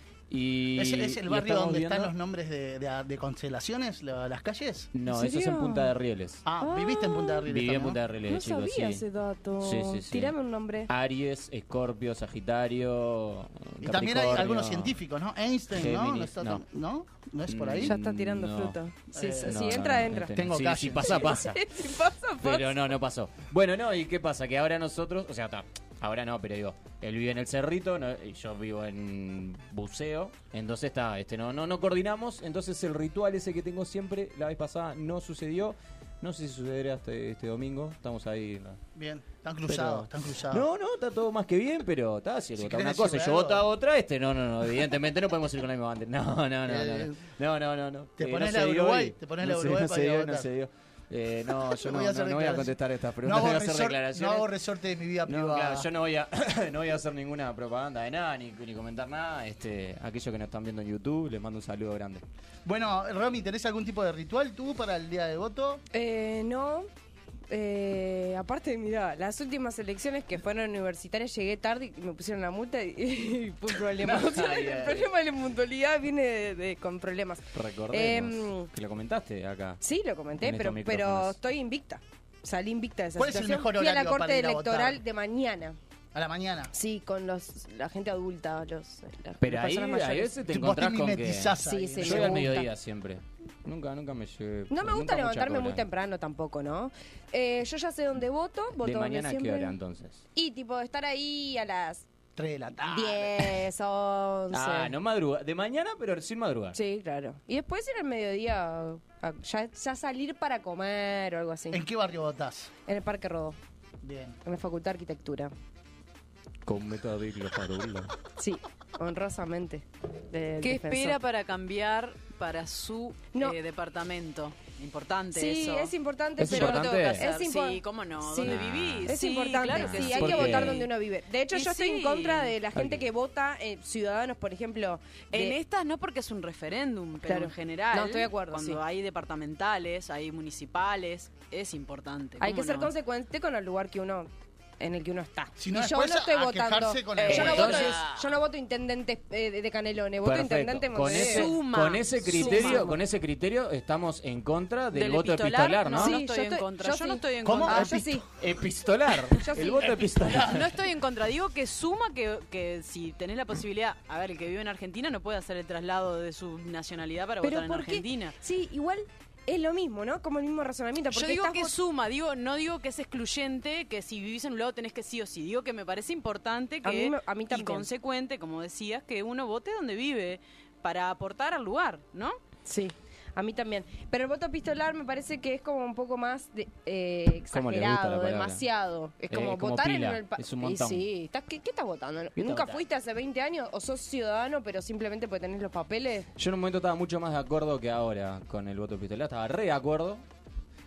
Y, ¿Es, es el y barrio estamos donde están viendo- los nombres de, de- de constelaciones, la- las calles? No, ¿En eso es en serio? Punta de Rieles. Ah, viviste en Punta de Rieles. Viví en también, Punta de No Rieles, chicos, sabía sí. ese dato. Sí, sí, sí. Tirame un nombre. Aries, Escorpio, Sagitario. Y también hay Capricornio. algunos científicos, ¿no? Einstein, ¿no? Géminis, ¿No, está no. tan- ¿no? ¿No es por Mm, ahí? Ya está tirando No. fruta. Si, Eh, si- No, si no, entra, no, no entra. tenés. Tengo Sí, calle. sí, pasa, pasa. si pasa, pasa. Pero no, no pasó. Bueno, no, ¿y qué pasa? Que ahora nosotros, o sea, ta, ahora no, pero digo, él vive en el Cerrito no, y yo vivo en Buceo, entonces está, este, no, no, no coordinamos, entonces el ritual ese que tengo siempre, la vez pasada no sucedió, no sé si sucederá este, este domingo, estamos ahí. ¿no? Bien, están cruzados, Pero- están cruzados. No, no, está todo más que bien, pero está, si él Si vota querés una cosa y decirme yo algo. voto a otra, este, no, no, no, evidentemente no podemos ir con la misma bandera. No, no, no, Eh, no, no, no, no, no. te Eh, pones no la se de dio Uruguay, y- te pones no la de se- Uruguay no para se ir a dio, no votar. se dio. Eh, no, yo No no, voy a hacer no- no voy a declaraciones. contestar estas no preguntas, no hago, voy a hacer resor- no declaraciones. hago resorte de mi vida No, privada. claro, yo no voy a no voy a hacer ninguna propaganda de nada ni, ni comentar nada. Este, aquellos que nos están viendo en YouTube, les mando un saludo grande. Bueno, Romy, ¿tenés algún tipo de ritual tú para el día de voto? Eh, no. Eh, aparte, mira, las últimas elecciones que fueron universitarias llegué tarde y me pusieron la multa y, y fue un problema. O sea, el problema de la puntualidad viene de- de- con problemas. Recordemos Em, que lo comentaste acá. Sí, lo comenté, En estos pero, pero micrófonos. estoy invicta. Salí invicta de esa ¿Cuál es el situación. mejor Fui a la horario para corte ir a electoral votar? de mañana. A la mañana. Sí, con los la gente adulta, los las Pero ahí, personas a mayores. veces te Tipo, encontrás con que... mimetizás Sí, ahí, sí, ¿no? Yo voy al me gusta. mediodía siempre. Nunca, nunca me llevé. No me gusta nunca mucha levantarme muy cola. temprano tampoco, ¿no? Eh, yo ya sé dónde voto, voto ¿De donde mañana a qué siempre. hora entonces? Y tipo, estar ahí a las Tres de la tarde. 10, 11. Ah, no madruga. De mañana, pero sin madrugar. Sí, claro. Y después ir al mediodía, a- ya, ya salir para comer o algo así. ¿En En, qué barrio votás? el Parque Rodó, Bien. en la Facultad de Arquitectura. Con metadiclo farula. Sí, honrosamente. del ¿Qué defensor. espera para cambiar para su No. eh, departamento? Importante Sí, eso. es importante, ¿Es pero Yo lo tengo que importante? hacer. Es impo- sí, cómo no, Sí. ¿dónde Nah. vivís? Es Sí, importante, claro que sí, sí. hay que Porque- votar donde uno vive. De hecho, Y yo estoy en sí. contra de la gente Ay. que vota, eh, ciudadanos, por ejemplo. En de- estas no porque es un referéndum, pero Claro. en general, No, estoy de acuerdo, cuando sí. hay departamentales, hay municipales, es importante. hay ¿cómo que ser no? consecuente con el lugar que uno en el que uno está. Si no, y yo después no estoy a votando. quejarse con el yo, no voto. voto Entonces- yo no voto intendente eh, de, de Canelones, voto intendente Perfecto. Con ese, Montevideo. Suma, con ese criterio, suma. con ese criterio estamos en contra del, ¿Del voto epistolar, No, ¿no? no Sí, estoy yo en estoy- contra. yo Yo, no sí. estoy en ¿Cómo? Ah, contra. yo sí. Epistolar. Yo sí. El voto epistolar. No estoy en contra. Digo que suma que, que si tenés la posibilidad. A ver, el que vive en Argentina no puede hacer el traslado de su nacionalidad para Pero votar en ¿por qué? Argentina. Sí, igual es lo mismo, ¿no? Como el mismo razonamiento. Yo Porque digo estás que vot- suma, digo, no digo que es excluyente, que si vivís en un lado tenés que sí o sí. Digo que me parece importante que A mí me- a mí y también. consecuente, como decías, que uno vote donde vive para aportar al lugar, ¿no? Sí, a mí también. Pero el voto epistolar me parece que es como un poco más de- eh, ¿Cómo le gusta la exagerado, palabra? demasiado. Es Eh, como, como votar en pila, el pa- es un Y montón. sí, estás- ¿qué, qué estás votando? ¿Qué ¿Nunca estás fuiste hace 20 años o sos ciudadano pero simplemente porque tenés los papeles? Yo en un momento estaba mucho más de acuerdo que ahora con el voto epistolar. Estaba re de acuerdo.